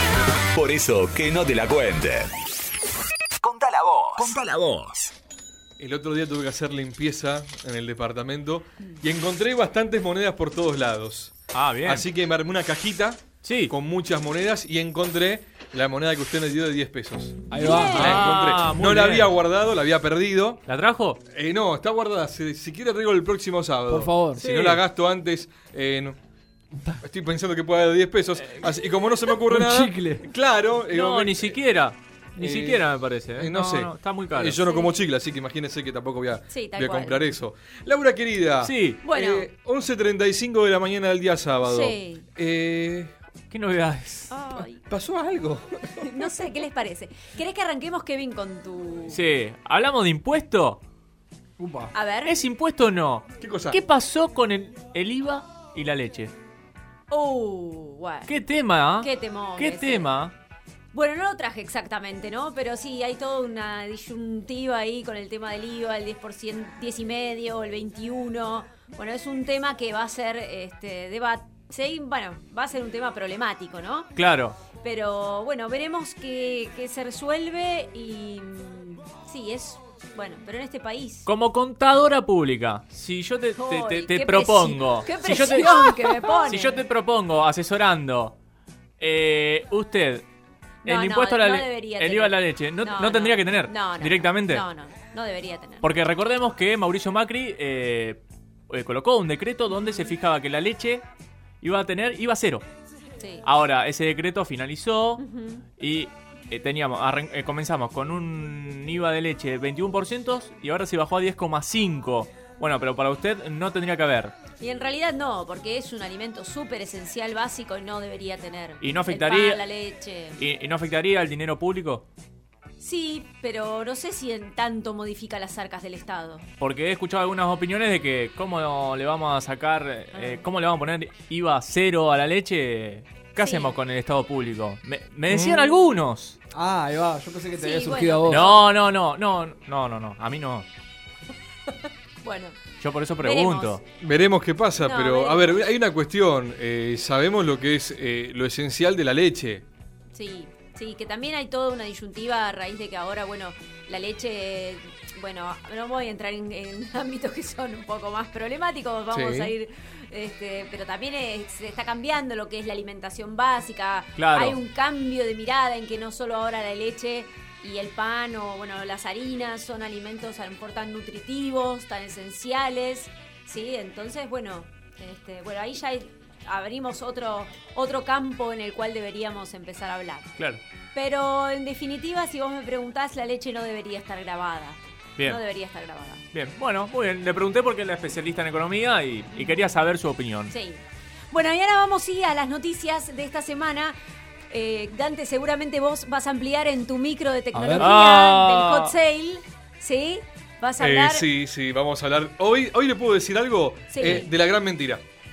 Por eso, que no te la cuenten. Contala vos. Contala vos. El otro día tuve que hacer limpieza en el departamento y encontré bastantes monedas por todos lados. Ah, bien. Así que me armé una cajita Sí. con muchas monedas y encontré la moneda que usted me dio de 10 pesos. Ahí va. La Ah, encontré. muy No la bien. había guardado, la había perdido. ¿La trajo? Eh, no, está guardada. Si, si quiere traigo el próximo sábado. Por favor. Si Sí. no la gasto antes, eh, no. estoy pensando que pueda haber 10 pesos. Así- y como no se me ocurre Un nada. chicle. Claro. eh, Eh, No, me- ni siquiera. Ni eh, siquiera me parece. ¿eh? eh, no, sé. está muy caro. Eh, yo no como chicle, así que imagínense que tampoco voy a, Sí, tal voy a cual. comprar eso. Laura querida. Sí. Bueno. eh, 11.35 de la mañana del día sábado. Sí. Eh, ¿Qué novedades? Ay, ¿Pasó algo? no sé, ¿qué les parece? ¿Querés que arranquemos, Kevin, con tu. Sí. ¿Hablamos de impuesto? Upa. A ver. ¿Es impuesto o no? Ah, ¿Qué cosa? ¿Qué pasó con el, el IVA y la leche? Uh, bueno. ¿Qué tema? ah? Qué temón ¿Qué ese. tema? Bueno, no lo traje exactamente, ¿no? Pero sí, hay toda una disyuntiva ahí con el tema del IVA, el 10%, 10 y medio, el 21. Bueno, es un tema que va a ser este debate. bueno, va a ser un tema problemático, ¿no? Claro. Pero bueno, veremos que, se resuelve y mm, sí, es bueno, pero en este país. Como contadora pública, si yo te, te- te- Ay, te qué propongo. presi- qué si yo te- presión que me pone. Si yo te propongo, asesorando, eh, usted, No, el no, impuesto a la no le- debería el tener. IVA a la leche, no, no tendría que tener No, no, directamente. No, no, no debería tener. Porque recordemos que Mauricio Macri eh, eh, colocó un decreto donde se fijaba que la leche iba a tener IVA cero. Sí. Ahora, ese decreto finalizó Ujú. y eh, teníamos arran- eh, comenzamos con un IVA de leche de 21% y ahora se bajó a 10,5%. Bueno, pero para usted no tendría que haber. Y en realidad no, porque es un alimento súper esencial, básico y no debería tener. Y no El afectaría- pan, la leche. ¿Y, y no afectaría al dinero público? Sí, pero no sé si en tanto modifica las arcas del Estado. Porque he escuchado algunas opiniones de que cómo le vamos a sacar, eh, Ah. cómo le vamos a poner IVA cero a la leche. ¿Qué Sí. Mm. hacemos con el Estado público? Me, me decían algunos. Ah, ahí va. Yo pensé que te Sí, había surgido bueno. a vos. No, no, no, no, no, no, no. A mí no. Bueno, Yo por eso pregunto. Veremos qué pasa, No, pero a ver, veremos. hay una cuestión. eh, sabemos lo que es eh, lo esencial de la leche. Sí, sí, que también hay toda una disyuntiva a raíz de que ahora, bueno, la leche, eh, bueno, no voy a entrar en, en ámbitos que son un poco más problemáticos, vamos Sí. a ir, este, pero también es- se está cambiando lo que es la alimentación básica, Claro. hay un cambio de mirada en que no solo ahora la leche y el pan o bueno las harinas son alimentos a lo mejor tan nutritivos, tan esenciales, sí, entonces bueno, este, bueno ahí ya hay- abrimos otro otro campo en el cual deberíamos empezar a hablar. Claro. Pero en definitiva, si vos me preguntás, la leche no debería estar grabada. Bien. No debería estar grabada. Bien, bueno, muy bien. Le pregunté porque es la especialista en economía y, y quería saber su opinión. Sí. Bueno, y ahora vamos sí, a las noticias de esta semana. Eh, Dante, seguramente vos vas a ampliar en tu micro de tecnología Ah. del hot sale. ¿Sí? Vas a Eh, hablar. sí, sí, vamos a hablar. Hoy, hoy le puedo decir algo Sí. eh, de la gran mentira.